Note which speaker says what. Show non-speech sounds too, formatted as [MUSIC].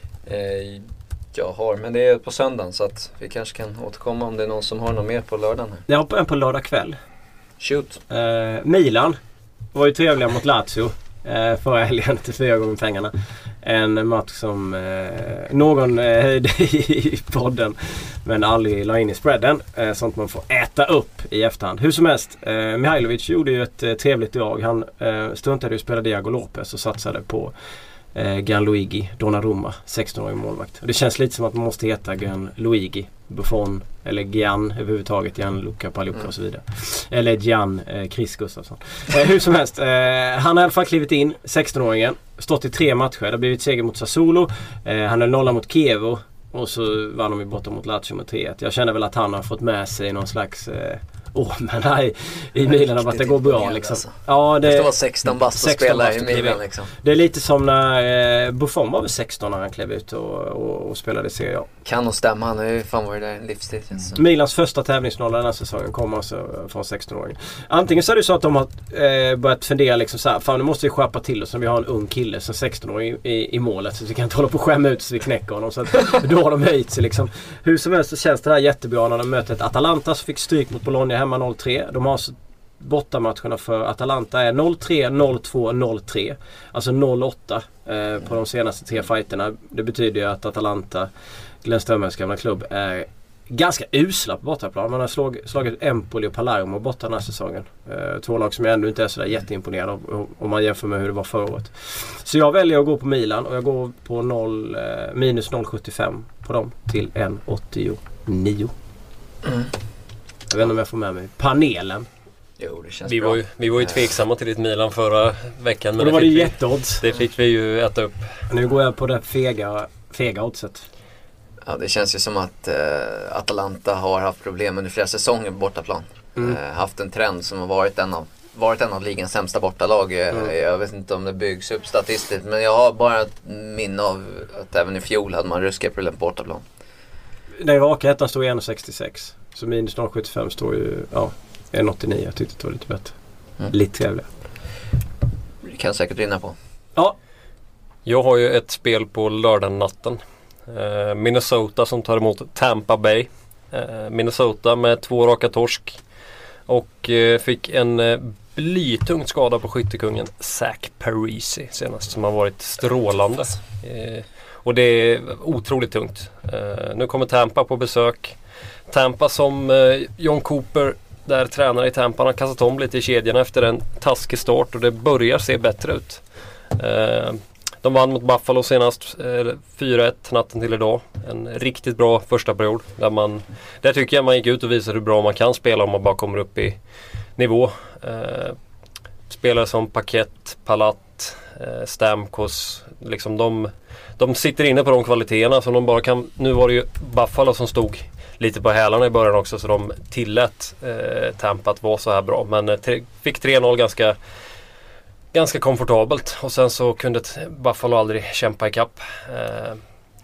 Speaker 1: Eh, jag har, men det är på söndagen så att vi kanske kan återkomma om det är någon som har något mer på lördagen. Här.
Speaker 2: Jag har en på lördag kväll.
Speaker 1: Shoot.
Speaker 2: Eh, Milan var ju trevliga mot Lazio eh, förra helgen till fyra gånger pengarna. En match som eh, någon eh, höjde i podden men aldrig la in i spreaden. Eh, sånt man får äta upp i efterhand. Hur som helst, eh, Mihailovic gjorde ju ett eh, trevligt drag. Han eh, struntade i att spela Diago Lopez och satsade på eh, Gianluigi Donnarumma, 16-årig målvakt. Och det känns lite som att man måste heta Gianluigi Buffon eller Gian överhuvudtaget. Gianluca Paluca och så vidare. Eller Gian eh, Chris Gustafsson. Eh, hur som helst. Eh, han har i alla fall klivit in, 16-åringen. Stått i tre matcher. Det har blivit seger mot Sassuolo. Eh, han höll nolla mot Kievo. Och så vann de ju borta mot Lazio med 3-1. Jag känner väl att han har fått med sig någon slags eh, Åh men nej, i Milan om att det går bra liksom.
Speaker 1: alltså.
Speaker 2: Ja,
Speaker 1: Det
Speaker 2: det,
Speaker 1: vara 16 bast och
Speaker 2: 16
Speaker 1: spela i Milan liksom.
Speaker 2: det är lite som när eh, Buffon var väl 16 när han klev ut och, och, och spelade i Serie A.
Speaker 1: Kan nog stämma, han har ju fan varit där en livstid som.
Speaker 2: Milans första tävlingsnolla den här säsongen kommer alltså från 16-åringen. Antingen så är det så att de har eh, börjat fundera liksom så här, fan nu måste vi skärpa till oss. Vi har en ung kille som 16-åring i, i, i målet. Så vi kan inte hålla på och skämma ut så vi knäcker honom. Så att, [LAUGHS] då har de höjt sig liksom. Hur som helst så känns det här jättebra när de möter ett Atalanta som fick stryk mot Bologna hemma 0-3. De har bortamatcherna för Atalanta är 0-3, 0-2, 0-3. Alltså 0-8 eh, på de senaste tre fighterna. Det betyder ju att Atalanta, Glenn Strömbergs gamla klubb, är ganska usla på bortaplan. Man har slag, slagit Empoli och Palermo borta den här säsongen. Eh, två lag som jag ändå inte är sådär jätteimponerad av om man jämför med hur det var förra året. Så jag väljer att gå på Milan och jag går på 0, eh, minus 0,75 på dem till 1,89.
Speaker 1: Mm.
Speaker 2: Jag vet inte om jag får med mig panelen.
Speaker 1: Jo, det känns
Speaker 3: Vi
Speaker 1: bra.
Speaker 3: var, ju, vi var ju tveksamma till ditt Milan förra veckan.
Speaker 2: Och
Speaker 3: Men
Speaker 2: då var det
Speaker 3: fick vi,
Speaker 2: jätteodds.
Speaker 3: det fick vi ju äta upp.
Speaker 2: Nu går jag på det fega, fega oddset.
Speaker 1: Ja, det känns ju som att eh, Atalanta har haft problem under flera säsonger på bortaplan.
Speaker 2: Mm.
Speaker 1: Eh, haft en trend som har varit en av, varit en av ligans sämsta bortalag. Eh,
Speaker 2: Mm.
Speaker 1: Jag vet inte om det byggs upp statistiskt men jag har bara ett minne av att även i fjol hade man ruskiga problem på bortaplan.
Speaker 2: Den raka ettan står i 1,66. Så minus 0,75 står ju ja, 1,89. Jag tyckte det var lite bättre.
Speaker 1: Mm.
Speaker 2: Lite trevligare.
Speaker 1: Det kan jag säkert vinna på.
Speaker 2: Ja,
Speaker 3: Jag har ju ett spel på lördagnatten. Eh, Minnesota som tar emot Tampa Bay. Eh, Minnesota med två raka torsk. Och eh, fick en eh, blytung skada på skyttekungen Zach Parisi senast som har varit strålande. Eh, och det är otroligt tungt. Eh, nu kommer Tampa på besök. Tampa som eh, John Cooper där tränare i Tampa han har kastat om lite i kedjorna efter en taskig start och det börjar se bättre ut. Eh, de vann mot Buffalo senast, eh, 4-1 natten till idag. En riktigt bra första period. Där, man, där tycker jag man gick ut och visade hur bra man kan spela om man bara kommer upp i nivå. Spelare som Paket, Palat, Stamkos. Liksom de, de sitter inne på de kvaliteterna som de bara kan. Nu var det ju Buffalo som stod lite på hälarna i början också så de tillät eh, Tampa att vara så här bra. Men eh, tre, fick 3-0 ganska ganska komfortabelt och sen så kunde Buffalo aldrig kämpa ikapp. Eh,